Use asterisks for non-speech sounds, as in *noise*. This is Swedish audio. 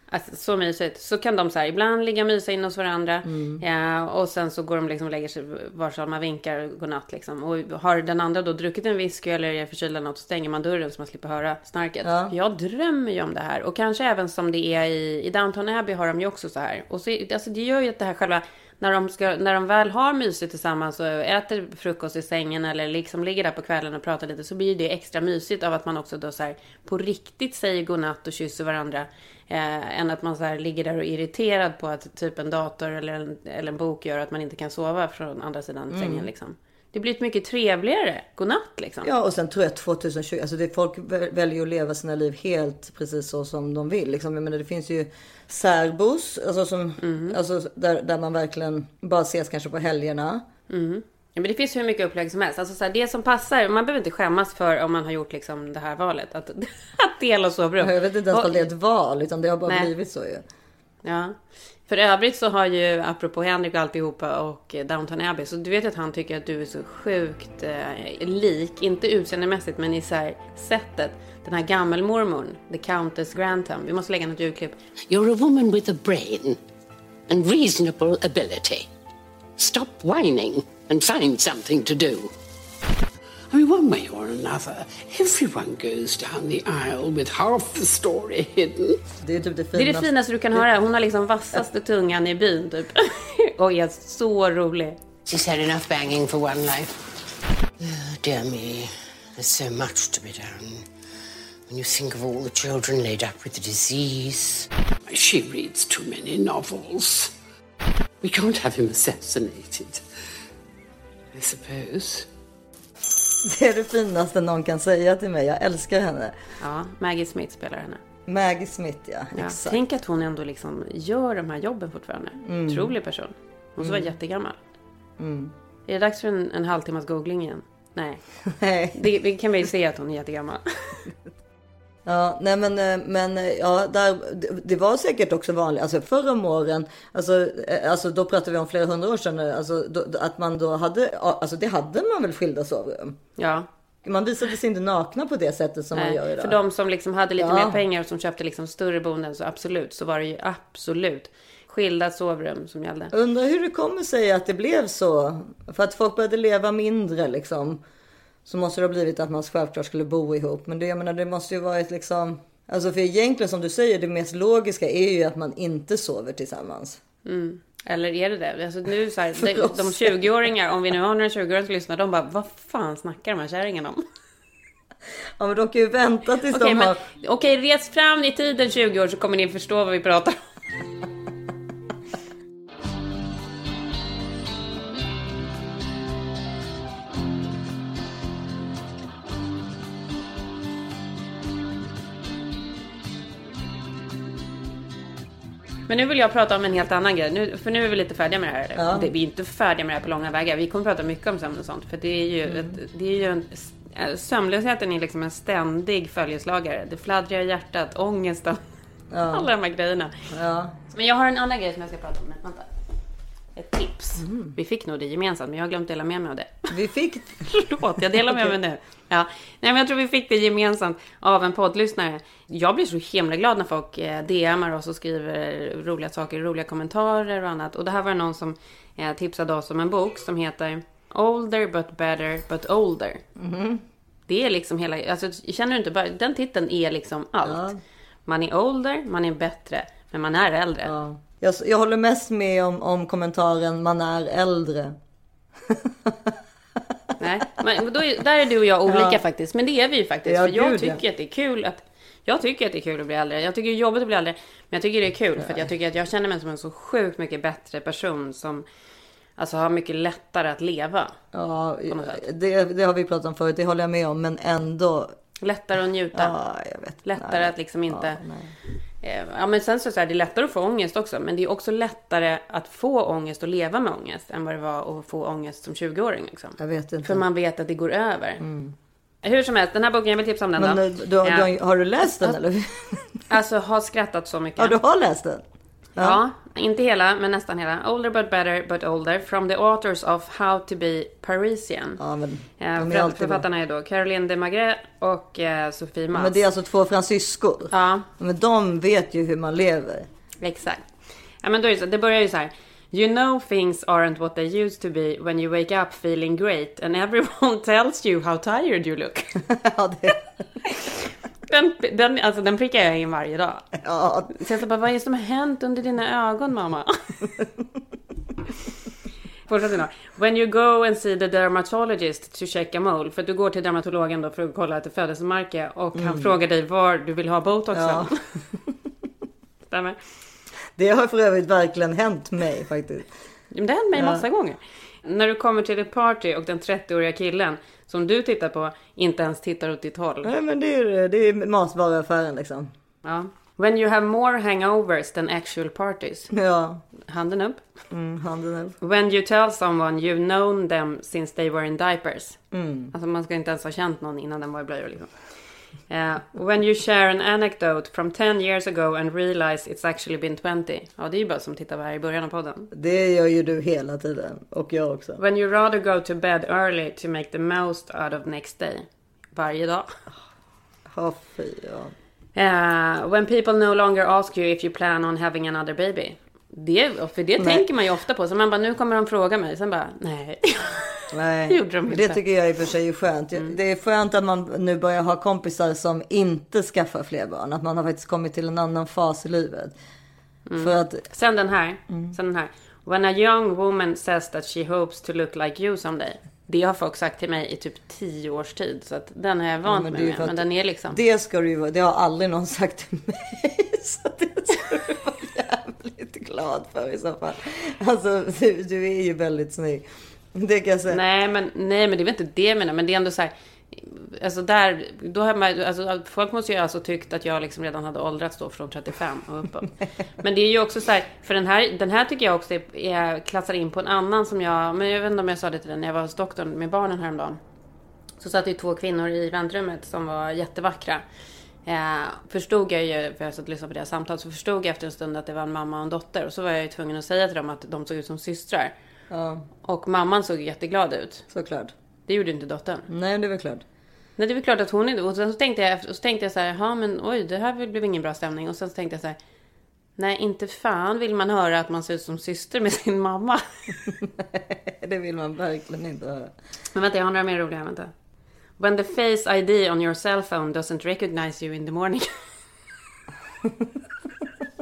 Alltså, så mysigt. Så kan de så här, ibland ligga och mysa in hos varandra. Mm. Ja, och sen så går de liksom och lägger sig varsin man vinkar godnatt liksom. Och har den andra då druckit en whisky eller är förkyld eller något så stänger man dörren så man slipper höra snarket. Ja. Jag drömmer ju om det här. Och kanske även som det är i, i Downton Abbey har de ju också så här. Och så, alltså det gör ju att det här själva när de, ska, när de väl har mysigt tillsammans och äter frukost i sängen eller liksom ligger där på kvällen och pratar lite så blir det extra mysigt av att man också då så här på riktigt säger godnatt och kysser varandra. Eh, än att man så här ligger där och är irriterad på att typ en dator eller en, eller en bok gör att man inte kan sova från andra sidan sängen liksom. Det blir ett mycket trevligare godnatt liksom. Ja, och sen tror jag 2020, alltså det, folk väl- väljer att leva sina liv helt precis så som de vill. Liksom. Jag menar, det finns ju särbos, alltså, som, alltså, där, där man verkligen bara ses kanske på helgerna. Ja, men det finns hur mycket upplägg som helst. Alltså så här, det som passar, man behöver inte skämmas för om man har gjort liksom det här valet. Att, *laughs* att dela sovrum. Jag vet inte ens om det är ett val, utan det har bara Nej. blivit så ju. Ja. För övrigt så har ju, apropå Henrik och alltihopa och eh, Downton Abbey, så du vet att han tycker att du är så sjukt eh, lik, inte utseendemässigt men i så här sättet. Den här gammelmormorn, The Countess Grantham. Vi måste lägga något ljudklipp. You're a woman with a brain and reasonable ability. Stop whining and find something to do. I mean, one way or another, everyone goes down the aisle with half the story hidden. Det är typ det Det är det finaste. finaste du kan höra. Hon har liksom vassaste tungan i byn typ. *laughs* och är så rolig. She's had enough banging for one life. Oh, dear me, there's so much to be done. When you think of all the children laid up with the disease. She reads too many novels. We can't have him assassinated. I suppose. *laughs* Det är det finaste någon kan säga till mig. Jag älskar henne. Ja, Maggie Smith spelar henne. Maggie Smith, ja. Ja. Exakt. Tänk att hon ändå liksom gör de här jobben fortfarande. Otrolig person. Hon ska vara jättegammal. Är det dags för en, en halvtimmas googling igen? Nej. *laughs* Nej. Det, det kan vi se att hon är jättegammal. *laughs* Ja, nej men, eh, men eh, ja, där, det- var säkert också vanligt, alltså förr om åren, alltså, eh, alltså då pratar vi om flera hundra år sedan, alltså, då, att man då hade, alltså det hade man väl skilda sovrum. Ja, Man visade sig inte nakna på det sättet som man nej. gör idag. För de som liksom hade lite Ja. mer pengar och som köpte liksom större boenden så absolut, så var det ju absolut skilda sovrum som gällde. Undrar hur det kommer sig att det blev så. För att folk började leva mindre liksom. Så måste det ha blivit att man självklart skulle bo ihop. Men det, jag menar, det måste ju varit liksom. Alltså för egentligen som du säger, det mest logiska är ju att man inte sover tillsammans. Eller är det det? Alltså nu så här, de, de 20-åringar, om vi nu har några 20-åringar som lyssnar, de bara vad fan snackar de här kärringarna om? Ja men de kan ju vänta tills Okej, de har... okej, res fram i tiden 20 år så kommer ni förstå vad vi pratar om. Men nu vill jag prata om en helt annan grej. Nu, för nu är vi lite färdiga med det här. Ja. Det, vi är inte färdiga med det här på långa vägar. Vi kommer prata mycket om sömn och sånt. För det är ju, Mm. ett, det är ju en... äh, Sömnlösheten är liksom en ständig följeslagare. Det fladdrar i hjärtat, ångesten. *laughs* Alla de här grejerna. Ja. Men jag har en annan grej som jag ska prata om. nu. Vänta. Ett tips. Mm. Vi fick nog det gemensamt, men jag har glömt dela med mig av det. *laughs* Vi fick... *laughs* Förlåt, jag delar med mig nu. Ja. Nej, men jag tror vi fick det gemensamt av en poddlyssnare. Jag blir så himla glad när folk eh, DMar oss och skriver roliga saker, roliga kommentarer och annat. Och det här var någon som eh, tipsade oss om en bok som heter Older but better but older. Det är liksom hela, alltså känner du inte bara, den titeln är liksom allt. Man är older, man är bättre, men man är äldre. Ja. Jag, jag håller mest med om, om kommentaren man är äldre. *laughs* Nej, men då är, där är du och jag olika faktiskt. Men det är vi ju faktiskt. Ja, för jag gud, ja. tycker att det är kul att... Jag tycker att det är kul att bli äldre. Jag tycker det är jobbigt att bli äldre. Men jag tycker det är kul för att jag tycker att jag känner mig som en så sjukt mycket bättre person som alltså har mycket lättare att leva. Ja, det, det har vi pratat om förut, det håller jag med om. Men ändå, Lättare att njuta. ja, jag vet. Lättare nej. att liksom inte... Ja. Eh, Ja, men sen så, så här, det är lättare att få ångest också. Men det är också lättare att få ångest och leva med ångest än vad det var att få ångest som 20-åring. Liksom. Jag vet inte. För man vet att det går över. Hur som helst, den här boken, jag vill tipsa om den Men då. eh, du, Ja. du, har du läst den eller? Alltså har skrattat så mycket. Ja, du har läst den? Ja, inte hela, men nästan hela. Older but better but older. From the authors of How to be Parisian. Ja, men Eh, för- bra. författarna är då Caroline de Magret och eh, Sofie Maas. Men det är alltså två fransyskor. Ja, Men de vet ju hur man lever. exakt. Ja, men då är det, så, det börjar ju så här. You know things aren't what they used to be when you wake up feeling great and everyone *laughs* tells you how tired you look. *laughs* ja, det, *laughs* Den, den, alltså, den prickar jag in varje dag. ja, Så jag sa bara, vad är det som har hänt under dina ögon mamma? When you go and see the dermatologist to check a mole. För att du går till dermatologen då för att kolla ett födelsemärke. Och han frågar dig var du vill ha botoxen. Ja. Det har för övrigt verkligen hänt mig faktiskt. Men det har hänt mig massa gånger. När du kommer till ett party och den 30-åriga killen som du tittar på inte ens tittar åt ditt håll. Nej men det är, det är matvaruaffären liksom. Ja. When you have more hangovers than actual parties. Ja, Handen upp. mm, handen upp. When you tell someone you've known them since they were in diapers. Alltså man ska inte ens ha känt någon innan den var i blöjor liksom. Eh, when you share an anecdote from 10 years ago and realize it's actually been 20. Ja, det är ju bara som tittar här i början av podden. Det gör ju du hela tiden. Och jag också. When you rather go to bed early to make the most out of next day. Varje dag. Ja, fy ja. Eh, when people no longer ask you if you plan on having another baby. Det, för det Nej. tänker man ju ofta på. Så man bara, nu kommer de fråga mig. Sen bara, nej. *laughs* Nej, Gjorde de det inte. Mm. tycker jag i och för sig är skönt. Det är skönt att man nu börjar ha kompisar som inte skaffar fler barn. Att man har faktiskt kommit till en annan fas i livet. Mm. För att, Sen den här. Sen den här. When a young woman says that she hopes to look like you someday. Det har folk sagt till mig i typ tio års tid. Så att den har jag vant det mig med. Men den är liksom. det ska du ju vara- det har aldrig någon *laughs* sagt till mig. Så det ska du vara jävligt glad för i så fall. Alltså du, du är ju väldigt snygg. Det kan jag säga. Nej men, nej men det är väl inte det jag menar. Men det är ändå så här. Alltså där, då har man, alltså, folk måste ju alltså tyckt att jag liksom redan hade åldrats då från 35 och uppåt. *laughs* Men det är ju också så här, för den här, den här tycker jag också är, är, klassar in på en annan som jag, men jag vet inte om jag sa det till den när jag var hos doktorn med barnen häromdagen. Så satt det ju två kvinnor i väntrummet som var jättevackra. Eh, förstod jag ju, för jag satt och lyssnade på deras samtal, så förstod jag efter en stund att det var en mamma och en dotter. Och så var jag ju tvungen att säga till dem att de såg ut som systrar. Ja, Och mamman såg jätteglad ut. såklart. Det gjorde inte dottern. Nej, det är väl klart. Nej, det är väl klart att hon är Och sen så tänkte jag, och så tänkte jag så här, ja men oj, det här blev ingen bra stämning. Och sen så tänkte jag så här, nej inte fan vill man höra att man ser ut som syster med sin mamma. *laughs* Det vill man verkligen inte höra. Men vänta, jag har några mer roliga, vänta. When the face ID on your cell phone doesn't recognize you in the morning. *laughs*